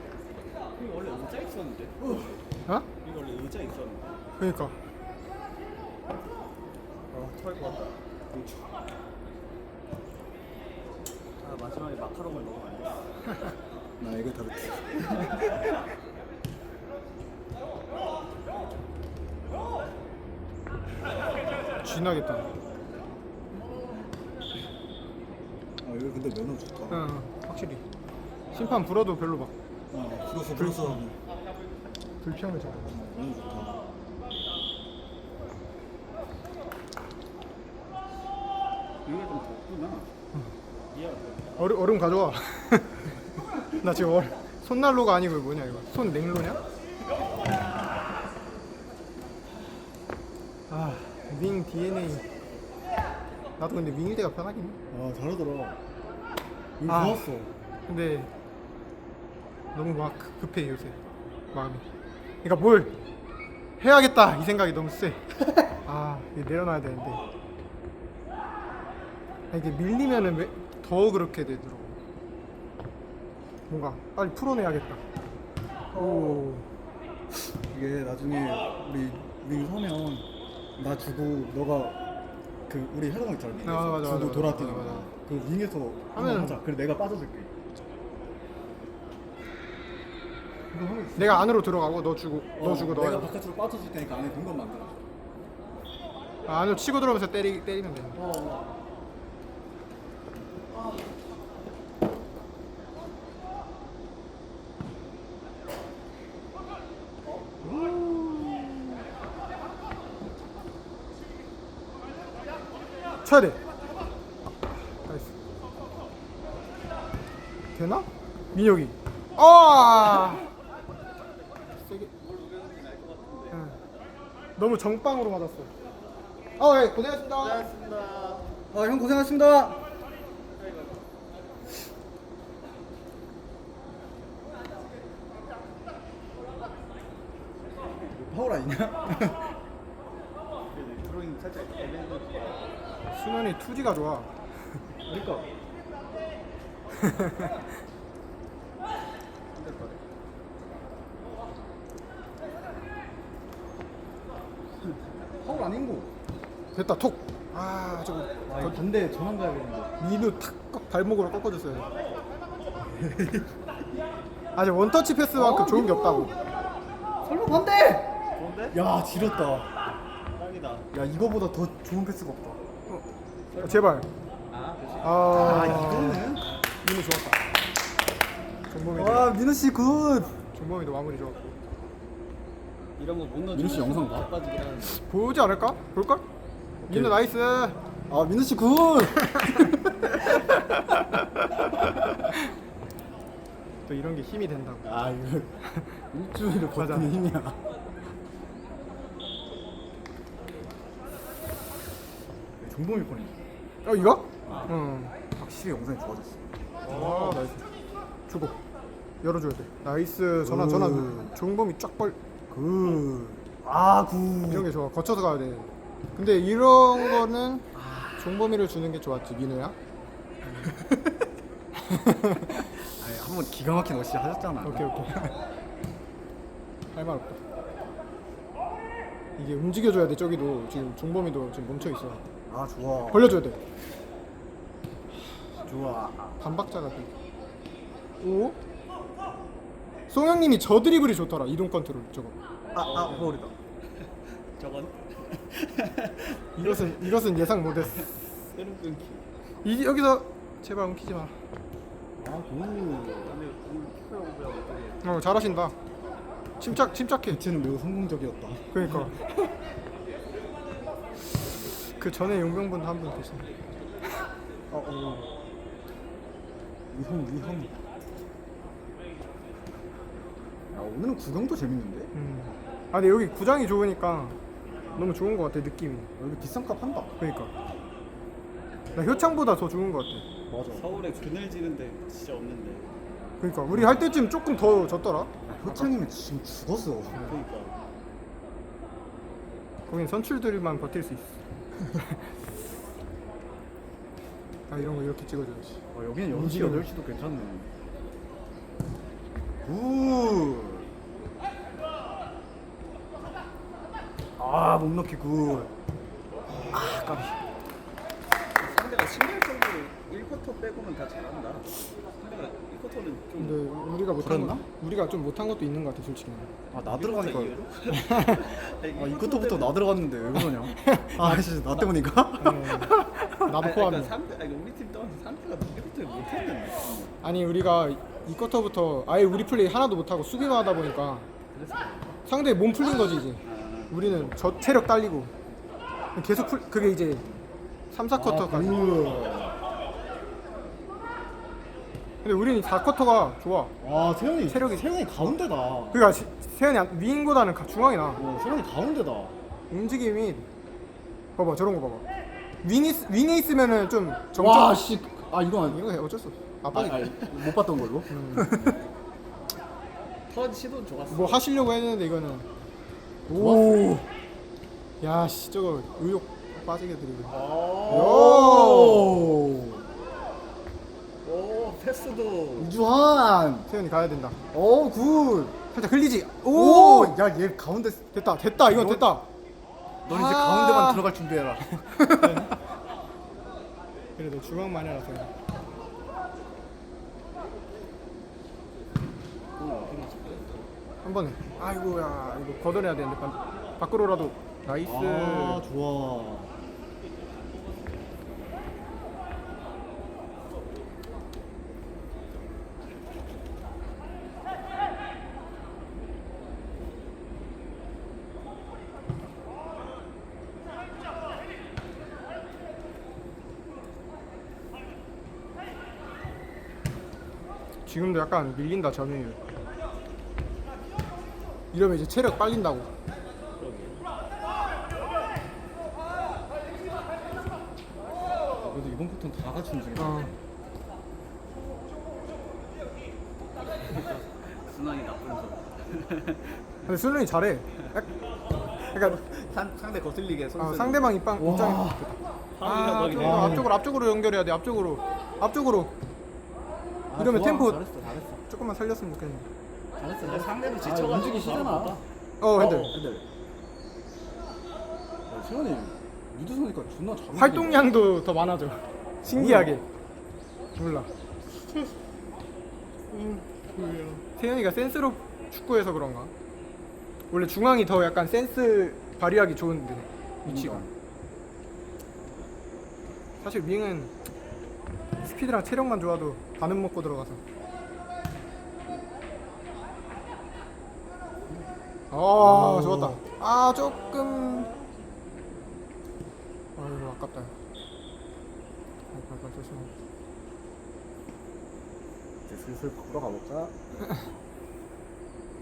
있었는데. 어? 이거 원래 의자 있었는데. 그러니까 아, 토할 것 같다. 아, 마지막에 마카롱을 먹으면 안 돼. 나 이거 다르지. 쥐나겠다 아 이거 근데 면허 좋다. 응 확실히 심판 불어도 별로 막 어, 불었어 불었어. 불평을 잘. 이게 좀 덥구나. 얼음, 얼음 가져와 나 지금 얼, 손난로가 아니고 뭐냐 이거 손 냉로냐? 아윙 DNA 나도 근데 윙일 때가 편하긴 해 아 다르더라. 이거 아. 좋았어. 근데 너무 막 급- 급해 요새 마음이 그러니까 뭘 해야겠다 이 생각이 너무 세아 이거 내려놔야 되는데 아, 이게 밀리면은 왜- 더 그렇게 되더라고 뭔가 빨리 풀어내야겠다 오 이게 나중에 우리 윙 서면 나 주고 너가 그 우리 하던 거 있잖아. 윙에서. 아, 맞아, 주고 맞아, 돌아뛰는 맞아, 거. 그 윙에서 한번 하자. 그래 내가 빠져줄게. 있어. 내가 안으로 들어가고 너 주고 너 어, 주고 내가 너 바깥으로 빠져줄 테니까 안에 공간 만들어. 아, 안으로 치고 들어오면서 때리, 때리면 돼 어. 쳐야 돼 나이스 되나? 민혁이 아 세게 응. 너무 정빵으로 맞았어 어, 예, 고생하셨습니다 아, 형 고생하셨습니다. 파울 아니냐? 드로잉 살짝. 수면이 투지가 좋아 그러니까 힘들 거네. 파울 아닌 거. 됐다 톡 아 저거 아, 이거 반대 전환 가야겠는데. 민우 탁 꺾- 발목으로 꺾어줬어요 아직 원터치 패스만큼 좋은 게 없다고 설마 반대? 좋은데? 야, 지렸다. 땅이다. 야, 이거보다 더 좋은 패스가 없다. 어, 제발 아, 그렇지. 아, 아, 이거는? 민우 좋았다 정범이도 와, 민우 씨 굿. 정범이도 마무리 좋았고 이런 거 못 넣어. 민우 씨 영상 봐? 빠지긴 하는데. 보지 않을까? 볼걸? 민우 나이스 아, 민우 씨 굿. 또 이런 게 힘이 된다고 아, 이거 일주일을. 버티는 힘이야. 정범이 뻔해. 어 이거? 응 확실히 영상이 좋아졌어. 아, 나이스. 주고 열어줘야 돼. 나이스. 전환. 음. 종범이 쫙 벌. 굿. 아, 굿. 이런 게 좋아. 거쳐서 가야 돼. 근데 이런 거는 종범이를 주는 게 좋았지 민우야. 아니, 한번 기가 막힌 어시 하셨잖아. 오케이 오케이. 할 말 없다. 이게 움직여줘야 돼. 저기도 지금 종범이도 지금 멈춰 있어. 아, 좋아. 벌려줘야 돼. 좋아. 반박자가 돼. 오? 송영님이 저 드리블이 좋더라. 이동 컨트롤 저거. 아, 아, 파울이다. 저건 이것은 이것은 예상 못했어. 때름 끊기. 이 여기서 제발 움키지 마. 아, 어떻게? 어 잘하신다. 침착 침착해. 대체는 매우 성공적이었다. 그러니까. 그 전에 용병분도 한분 계시네. 어, 어. 위험, 위험. 야, 오늘은 구경도 재밌는데? 음. 아 근데 여기 구장이 좋으니까 너무 좋은 것 같아 느낌이. 여기 비싼 값 한다. 그러니까. 나 효창보다 더 좋은 것 같아. 맞아. 서울에 그늘지는데 진짜 없는데. 그러니까 우리 할 때쯤 조금 더 졌더라. 야, 효창이면 지금 죽었어. 그러니까. 거긴 선출들만 버틸 수 있어. 아 이런 거 이렇게 찍어줘야지. 어, 여기는 6시, 움직여. 8시도 괜찮네. 굿. 아, 목 넣기 굿. 아, 까비. 상대가 신경적으로 1쿼터 빼고는 다 잘한다. 상대가 1쿼터는 좀 근데 우리가 못한 그랬나? 거, 우리가 좀 못한 것도 있는 것 같아 솔직히. 아, 나 들어가니까. 아 아, 이것도부터 나 들어갔는데 왜 그러냐? 아, 진짜 나 때문인가? 나도 포함이야. 그러니까 상대, 아니, 우리 팀 떠나서 상대가 1쿼터에 못했는데. 아니 우리가 이 쿼터부터 아예 우리 플레이 하나도 못하고 수비만 하다 보니까 그래서 상대 몸 풀린 거지 이제. 아, 우리는 저 체력 딸리고 계속 풀 그게 이제 3, 4쿼터까지. 근데 우리는 4쿼터가 좋아. 와, 세현이 체력이- 세현이 가운데다. 그러니까 시- 세현이 안- 윙보다는 가- 중앙이 나. 어, 세현이 가운데다. 움직임이 봐봐 저런 거 봐봐. 윙이 있- 윙에 있으면은 좀 정적. 와, 씨. 아, 이거 아니 이거 해 어쩔 수 없어. 아, 아빠니까. 아니, 못 봤던 걸로. 턴 시도 좋았어. 뭐 하시려고 했는데 이거는. 오. 야, 씨 저거 의욕 빠지게 드리고. 오. 오, 패스도. 이주환. 세현이 가야 된다. 오, 굿. 살짝 흘리지. 오. 오, 야, 얘 가운데. 됐다, 됐다. 이건 됐다. 넌 이제 아. 가운데만 들어갈 준비해라. 그래도 중앙 마녀라서. 한 번에. 아이고야, 이거 걷어내야 되는데 반, 밖으로라도. 나이스. 아, 좋아. 지금도 약간 밀린다 점유율. 이러면 이제 체력 빨린다고. 그래도 이번 쿼터는 다 같이 움직여. 어. 순환이 나쁜 점. 근데 슬lun이 잘해. 약- 그러니까 상, 상대 거슬리게 손 어, 쓰는 상대방 입장 와. 입장에 상대가 아, 좀. 더 앞쪽으로 앞쪽으로 연결해야 돼. 앞쪽으로 앞쪽으로 아, 이러면 좋아. 템포 잘했어, 잘했어. 조금만 살렸으면 좋겠네. 잘했어. 근데 상대는 아, 지쳐가지고 움직이시잖아. 나보다. 어, 핸들. 핸들. 야, 세현이 미드 서니까 존나 잘. 활동량도 더 많아져. 신기하게. 몰라. 세현이가 센스로 축구해서 그런가? 원래 중앙이 더 약간 센스 발휘하기 좋은데 위치가. 사실 윙은 스피드랑 체력만 좋아도 반은 먹고 들어가서. 아 오. 좋았다. 아 조금. 아이고 아깝다. 빨리 조심해. 이제 슬슬 바꾸러 가볼까?